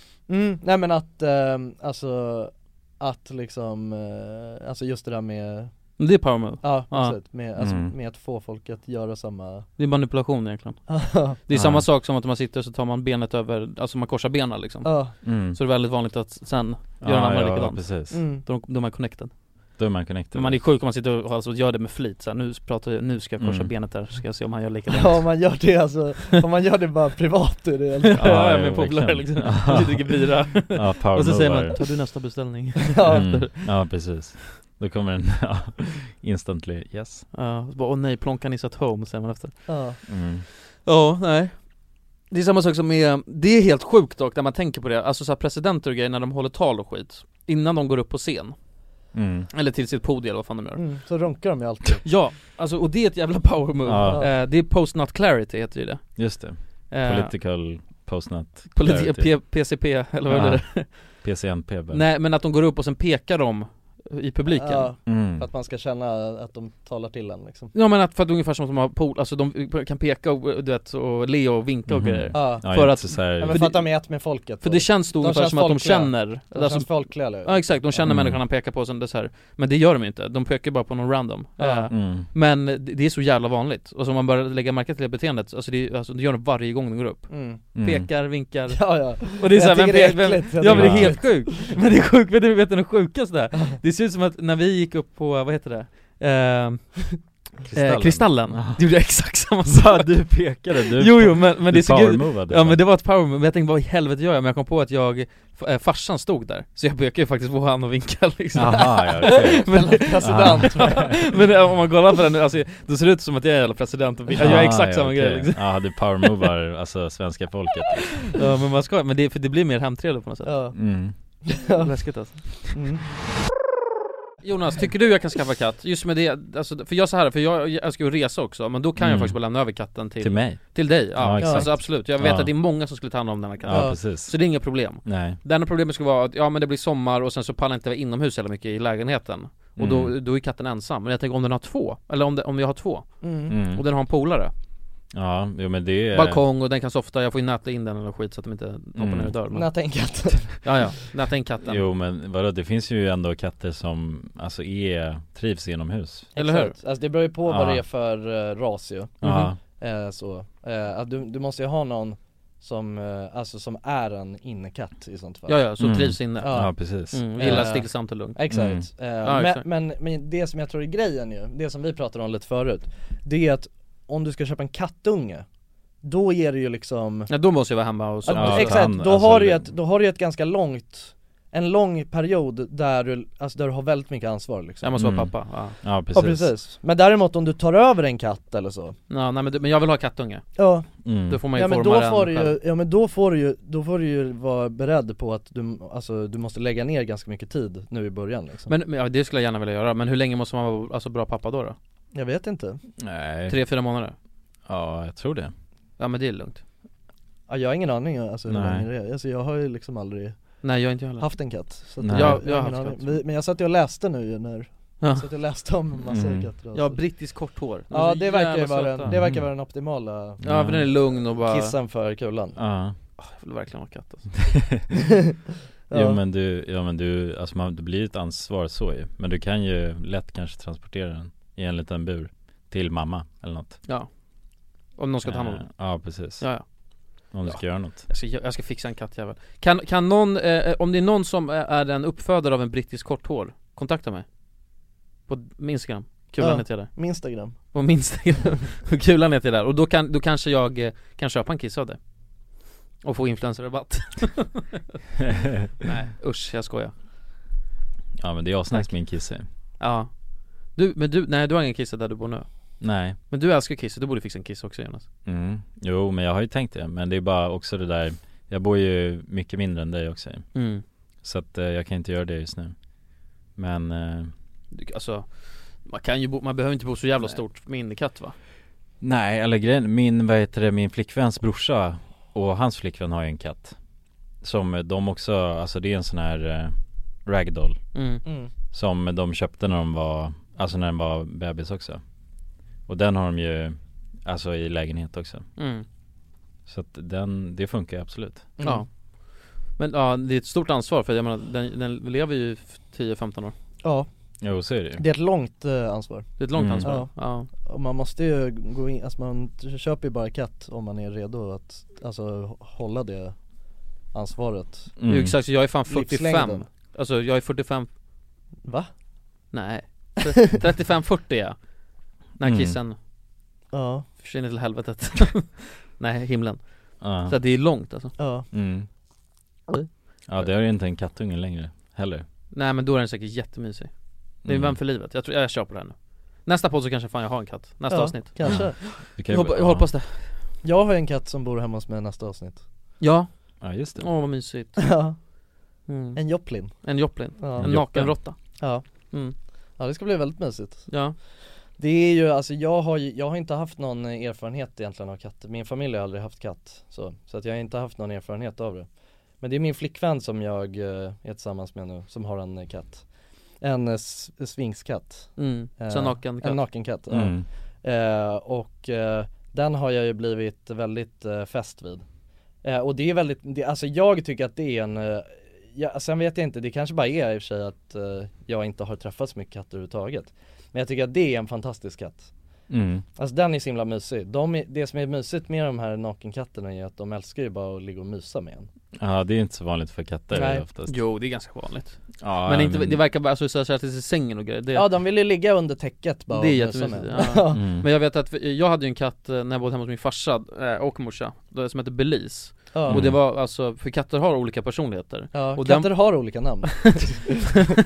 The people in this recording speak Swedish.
Mm, nej men att, eh, alltså att liksom, eh, alltså just det där med Men Det är power move Ja, absolut. Med, alltså, Mm. med att få folk att göra samma Det är manipulation egentligen Det är samma sak som att man sitter och så tar man benet över, alltså man korsar benen liksom Ja. Mm. Så det är väldigt vanligt att sen Ja, gör den andra ja, likadant precis. Mm. då, då är man connected Då är man connected Men man är sjuk om man sitter och alltså, gör det med flit så här, nu pratar jag, nu ska jag korsa Mm. benet där, ska jag se om han gör likadant Ja om man gör det alltså, om man gör det bara privat är det egentligen Ja, ja, jo, med polare verkligen. liksom, Ja. sitter och dricker bira Ja, power Och så säger man, mover. tar du nästa beställning? mm. Ja precis Då kommer den, ja, instantly, yes Ja, så bara, åh nej, plånkan is at home säger man efter Ja. Mm. Ja, nej Det är samma sak som med, det är helt sjukt dock när man tänker på det, alltså så här presidenter och grejer när de håller tal och skit Innan de går upp på scen Mm. Eller till sitt podium eller vad fan de gör mm, Så runkar de ju alltid Ja, alltså och det är ett jävla power move Ja. eh, Det är post not clarity heter ju det Just det, Eh, political postnat politi- P- PCP eller Ah, vad blir det? PCNP bara. Nej men att de går upp och sen pekar de i publiken ja, ja. Mm. För att man ska känna att de talar till en liksom men att, för att ungefär som att de har pol, alltså de kan peka och du vet och le och vinka och Mhm. grejer Ja. Ja, För inte att, så här- Ja, för men det- för att de är ett med folket För då. det känns då ungefär känns som att de folkliga. känner De alltså- känns folkliga eller hur? Ja exakt, de känner Mm. människan han pekar på sen det är så här. Men det gör de ju inte, de pekar bara på någon random Ja. Eh, Mm. Men det, det är så jävla vanligt, och så om man börjar lägga märke till det beteendet, alltså det, är- alltså det gör de varje gång de går upp Mm. Mm. Pekar, vinkar Ja, ja. Och det är såhär, Jag vem, tycker det är vem, vem, äckligt. Jag Ja men det är tycker det är helt sjukt! Men det är sjukt, vet du vet du det sjukaste? Det ser ut som att när vi gick upp på, vad heter det? Eh, Kristallen. Eh, kristallen. Jaha. Det gjorde jag exakt samma sak. du pekade, du- jo, jo, men, men du det såg ut... powermovade. Ja men det var ett power move, men jag tänkte vad i helvete gör jag? Men jag kom på att jag, f- eh, farsan stod där, så jag pekade ju faktiskt på honom och vinkade liksom Jaha, ja, okej. Men, Jävla president. men eh, om man kollar på den nu, alltså, då ser det ut som att jag är jävla president och vinkar. jag gör exakt samma grej liksom. Ah, Ja, du powermovar alltså svenska folket. Ja men man ska, men det, för det blir mer hemtrevligt på något sätt Ja. Mm. Läskigt alltså Jonas, tycker du jag kan skaffa katt? Just med det, alltså, för jag så här, för jag jag älskar ju att resa också, men då kan jag Mm. faktiskt bara lämna över katten till Till mig. Till dig, ja, Ja, exakt. alltså absolut. Jag vet Ja. att det är många som skulle ta hand om den här katten Ja, precis. Så det är inga problem Nej. Det enda problemet skulle vara att, ja men det blir sommar och sen så pallar jag inte vara inomhus hela mycket i lägenheten Och då, Mm. då är katten ensam, men jag tänker om den har två, eller om, det, om jag har två Mm. Eh. Mm. Och den har en polare Ja, jo men det är... Balkong och den kan softa, jag får ju näta in den eller skit så att de inte hoppar Mm. ner och dör men- Näta in katten. Ja ja, näta in katten Jo men vadå, det finns ju ändå katter som alltså är, trivs inomhus. Exakt. Alltså det beror ju på vad Ja. det är för uh, ras ju Mhm. Ja. Eh, Så, eh, att du, du måste ju ha någon som, eh, alltså som är en innekatt i sånt fall Ja, ja, som Mm. trivs inne. Ja, precis. Mm, gillar Eh, stillsamt och lugnt. Exakt, Mm. Eh, Ja, men, exakt. Men, men det som jag tror är grejen ju, det som vi pratade om lite förut Det är att om du ska köpa en kattunge Då är det ju liksom Ja då måste jag vara hemma och så Ja, Exakt, då, alltså, har du ju ett, då har du ju ett ganska långt en lång period där du, alltså där du har väldigt mycket ansvar liksom Jag måste vara Mm. pappa, ja. Ja, Ja, precis. precis. Men däremot om du tar över en katt eller så ja, nej, men, du- men jag vill ha kattunge Ja Mm. Då får man ju ja, forma men då den får du själv. ju, Ja men då får du ju, då får du ju vara beredd på att du, alltså, du måste lägga ner ganska mycket tid nu i början liksom Men, men ja, det skulle jag gärna vilja göra, men hur länge måste man vara alltså, bra pappa då? då? Jag vet inte Nej Tre, fyra månader? Ja, jag tror det Ja men det är lugnt ja, Jag har ingen aning alltså, hur Nej. länge det är, alltså, jag har ju liksom aldrig Nej jag är inte heller haft en katt så att Nej. jag, Jag- jag har ingen haft aning. katt. Vi- Men jag satt ju och läste nu ju när, Ja. jag satt och läste om en massa Mm. katter alltså. och Ja, så. brittiskt kort hår. De är Ja så det verkar ju jävla vara den, söta. det verkar Mm. vara den optimala Ja för den är lugn och bara Kissen för kulan Ja Åh, Jag vill verkligen ha katt alltså. Jo men du, ja men du, alltså man, det blir ju ett ansvar så ju Men du kan ju lätt kanske transportera den i en liten bur Till mamma eller något Eh, Ja Om någon ska ta hand om den. Ja precis Ja, ja. Om du ska göra något Jag ska, jag ska fixa en kattjävel Kan, kan någon, eh, om det är någon som är- är en uppfödare av en brittisk korthår, kontakta mig På min Instagram, kulan Ja, heter jag där min Instagram. På min Instagram, Och kulan heter jag där och då, kan, då kanske jag eh, kan köpa en kiss av dig Och få influencerrabatt Nej usch, jag skojar Ja men det är avsnack min kisse Ja Du, men du, nej du har ingen kisse där du bor nu Nej Men du älskar kisse, du borde fixa en kisse också Jonas mm. Jo men jag har ju tänkt det, men det är bara också det där Jag bor ju mycket mindre än dig också ju. Mm. Så att eh, jag kan inte göra det just nu Men eh, Du- Alltså, man kan ju bo, man behöver inte bo så jävla stort med innekatt va? Nej, eller grejen, min, vad heter det, min flickväns brorsa och hans flickvän har ju en katt Som de också, alltså det är en sån här eh, ragdoll Mm. Mm. Som de köpte när de var, alltså när den var bebis också Och den har de ju, alltså i lägenhet också Mm. Så att den, det funkar ju absolut Ja Men ja, det är ett stort ansvar för jag menar, den, den lever ju f- 10-15 år Ja Jo så är det ju Det är ett långt eh, ansvar Det är ett långt Mm. ansvar, Och man måste ju gå in, alltså man t- köper ju bara katt om man är redo att, alltså hå- hålla det ansvaret Jo, Mm. Exakt, så jag är fan Livslängden. 45 Alltså jag är 45 Va? Nej 35-40 är jag När Mm. kissen Ja. försvinner till helvetet Nej, himlen Ja. Så att det är långt alltså Ja. mm. Ja det är ju inte en kattunge längre heller Nej men då är den säkert jättemysig Det är en Mm. vän för livet, jag tror, jag kör på den nu Nästa podd så kanske fan jag har en katt, nästa Ja, avsnitt Kanske Vi jag, hoppa, jag hoppas det Jag har ju en katt som bor hemma hos mig nästa avsnitt Ja Ja just det Åh vad mysigt Ja Mm. En Joplin En Joplin, Ja. en nakenråtta Ja mm. Ja det ska bli väldigt mysigt Ja Det är ju, alltså jag har ju, jag har inte haft någon erfarenhet egentligen av katter, min familj har aldrig haft katt så, så att jag har inte haft någon erfarenhet av det Men det är min flickvän som jag eh, är tillsammans med nu, som har en eh, katt En eh, s- sfinxkatt Mm, så en Eh, naken katt. En nakenkatt, Mm. ja eh, Och eh, den har jag ju blivit väldigt eh, fäst vid eh, Och det är väldigt, det, alltså jag tycker att det är en eh, Ja, sen vet jag inte, det kanske bara är i och för sig att eh, jag inte har träffat så mycket katter överhuvudtaget Men jag tycker att det är en fantastisk katt Mm. Alltså den är så himla mysig. De är, det som är mysigt med de här nakenkatterna är att de älskar ju bara att ligga och mysa med en Ja, det är inte så vanligt för katter Nej. oftast. Jo, det är ganska vanligt. Ja, men inte, det verkar bara alltså, associera till sängen och grejer. Det, Ja de vill ju ligga under täcket bara det är och jättemysigt. mysa med. Ja. Mm. Men jag vet att vi- jag hade ju en katt eh, när jag bodde hemma hos min farsa eh, och morsa, då- som hette Belize. Ja. Och det var alltså, för katter har olika personligheter. Ja, och katter har olika namn.